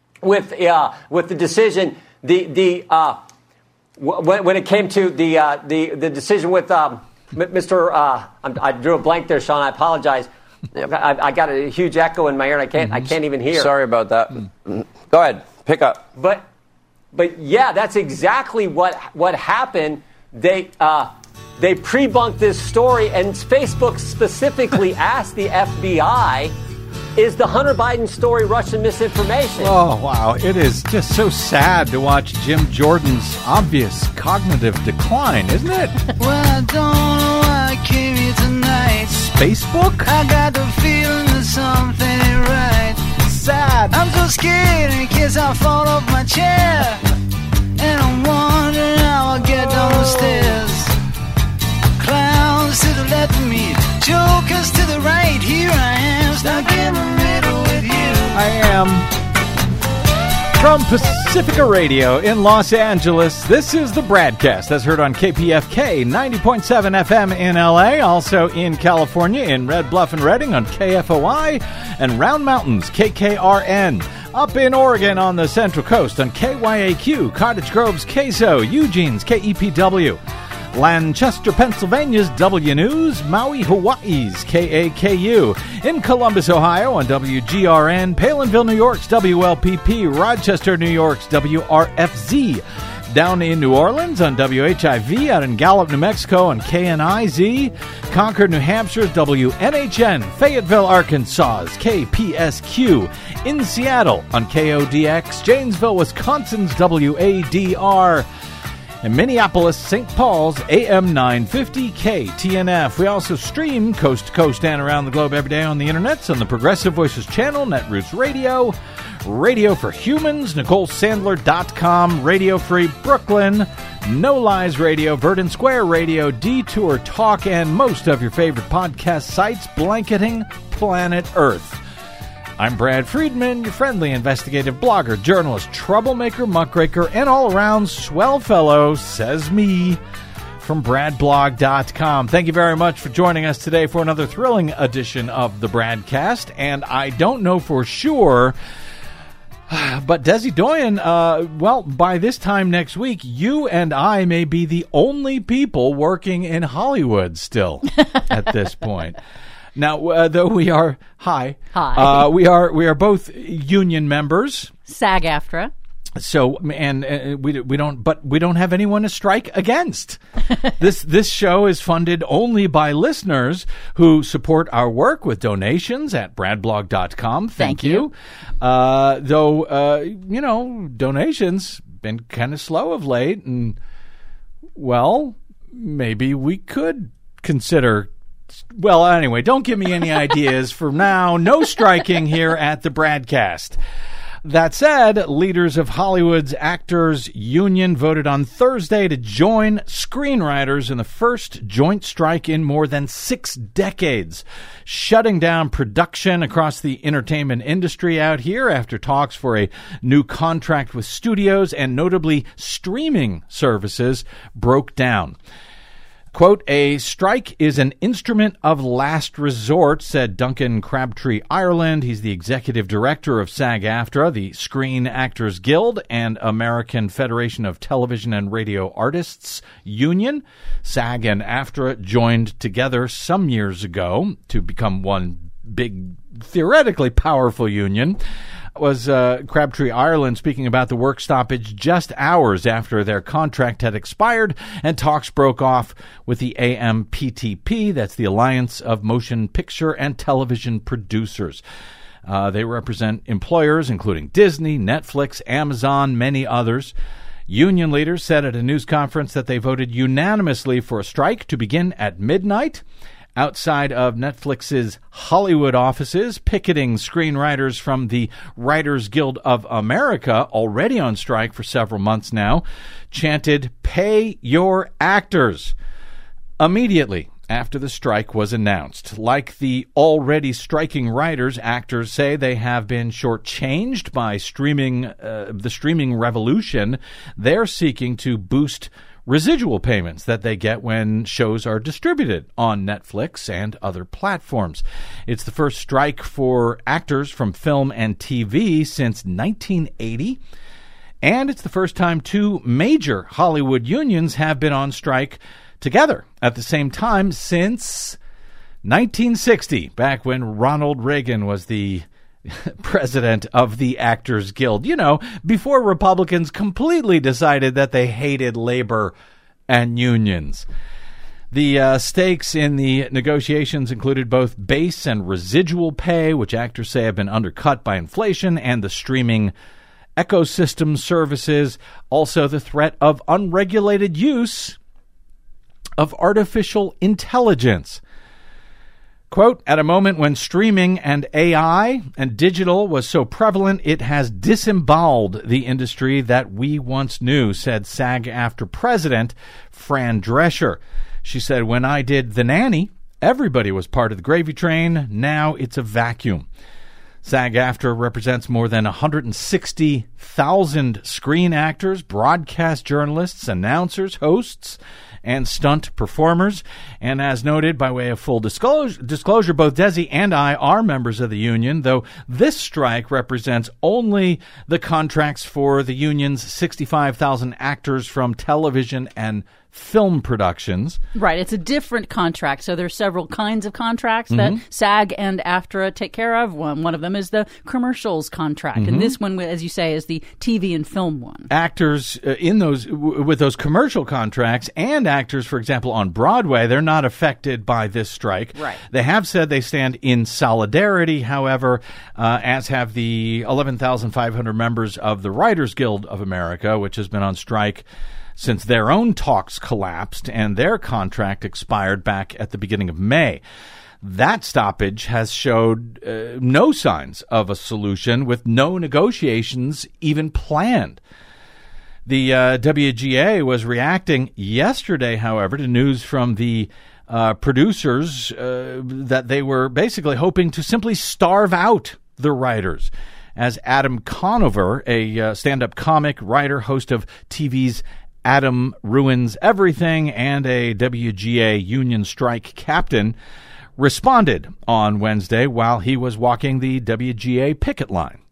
with uh, with the decision. The the uh, when, when it came to the uh, the the decision with um, Mr. Uh, I drew a blank there, Sean. I apologize. I, I, got a huge echo in my ear, and I can't I can't even hear. Sorry about that. Go ahead, pick up. But but yeah, that's exactly what what happened. They uh, they pre-bunked this story, and Facebook specifically asked the FBI is the Hunter Biden story Russian misinformation? Oh, wow. It is just so sad to watch Jim Jordan's obvious cognitive decline, isn't it? well, I don't know why I came here tonight. Facebook? I got the feeling that something ain't right. Sad. I'm so scared in case I fall off my chair. And I'm wondering how I'll get down the stairs. Clowns to the left of me, jokers to the right. Here I am, stuck in the middle with you. I am. From Pacifica Radio in Los Angeles, this is the Bradcast that's heard on KPFK 90.7 FM in LA, also in California in Red Bluff and Redding on KFOI, and Round Mountains KKRN. Up in Oregon on the Central Coast on KYAQ, Cottage Grove's KSO, Eugene's KEPW. Lancaster, Pennsylvania's W News, Maui, Hawaii's KAKU, in Columbus, Ohio on WGRN, Palenville, New York's WLPP, Rochester, New York's WRFZ, down in New Orleans on WHIV, out in Gallup, New Mexico on KNIZ, Concord, New Hampshire's WNHN, Fayetteville, Arkansas's KPSQ, in Seattle on KODX, Janesville, Wisconsin's WADR, in Minneapolis, St. Paul's AM 950 KTNF. We also stream coast to coast and around the globe every day on the internet on the Progressive Voices channel, Netroots Radio, Radio for Humans, NicoleSandler.com, Radio Free Brooklyn, No Lies Radio, Verdant Square Radio, Detour Talk, and most of your favorite podcast sites blanketing planet Earth. I'm Brad Friedman, your friendly investigative blogger, journalist, troublemaker, muckraker, and all around swell fellow, says me, from BradBlog.com. Thank you very much for joining us today for another thrilling edition of the Bradcast. And I don't know for sure. But Desi Doyen, uh, well, by this time next week, you and I may be the only people working in Hollywood still at this point. Now, uh, though we are hi, Hi. uh, we are we are both union members. SAG-AFTRA. So and uh, we we don't but we don't have anyone to strike against. this this show is funded only by listeners who support our work with donations at bradblog.com. Thank, Thank you. Uh, though uh, you know donations been kind of slow of late, and well, maybe we could consider. Well, anyway, don't give me any ideas for now. No striking here at the Bradcast. That said, leaders of Hollywood's Actors Union voted on Thursday to join screenwriters in the first joint strike in more than six decades, shutting down production across the entertainment industry out here after talks for a new contract with studios and notably streaming services broke down. Quote, a strike is an instrument of last resort, said Duncan Crabtree Ireland. He's the executive director of SAG AFTRA, the Screen Actors Guild, and American Federation of Television and Radio Artists Union. SAG and AFTRA joined together some years ago to become one big, theoretically powerful union was uh, Crabtree Ireland speaking about the work stoppage just hours after their contract had expired and talks broke off with the AMPTP, that's the Alliance of Motion Picture and Television Producers. Uh, they represent employers including Disney, Netflix, Amazon, many others. Union leaders said at a news conference that they voted unanimously for a strike to begin at midnight outside of Netflix's Hollywood offices, picketing screenwriters from the Writers Guild of America, already on strike for several months now, chanted, Pay your actors. Immediately after the strike was announced. Like the already striking writers, actors say they have been shortchanged by streaming, uh, the streaming revolution. They're seeking to boost residual payments that they get when shows are distributed on Netflix and other platforms. It's the first strike for actors from film and TV since 1980. And it's the first time two major Hollywood unions have been on strike together at the same time since 1960, back when Ronald Reagan was the president of the Actors Guild. You know, before Republicans completely decided that they hated labor and unions. The uh, stakes in the negotiations included both base and residual pay, which actors say have been undercut by inflation, and the streaming ecosystem services. Also, the threat of unregulated use of artificial intelligence. Quote, at a moment when streaming and AI and digital was so prevalent, it has disemboweled the industry that we once knew, said SAG AFTRA president Fran Drescher. She said, when I did The Nanny, everybody was part of the gravy train. Now it's a vacuum. SAG AFTRA represents more than 160,000 screen actors, broadcast journalists, announcers, hosts, and stunt performers. And as noted, by way of full disclosure, both Desi and I are members of the union, though this strike represents only the contracts for the union's 65,000 actors from television and film productions. Right. It's a different contract. So there's several kinds of contracts Mm-hmm. that SAG and AFTRA take care of. One, one of them is the commercials contract. Mm-hmm. And this one, as you say, is the TV and film one. actors uh, in those with those commercial contracts and actors for example on Broadway they're not affected by this strike Right. they have said they stand in solidarity however uh, as have the 11,500 members of the Writers Guild of America which has been on strike since their own talks collapsed and their contract expired back at the beginning of May that stoppage has showed uh, no signs of a solution with no negotiations even planned. The uh, WGA was reacting yesterday, however, to news from the uh, producers uh, that they were basically hoping to simply starve out the writers. As Adam Conover, a uh, stand up comic, writer, host of TV's Adam Ruins Everything, and a WGA union strike captain, responded on Wednesday while he was walking the WGA picket line.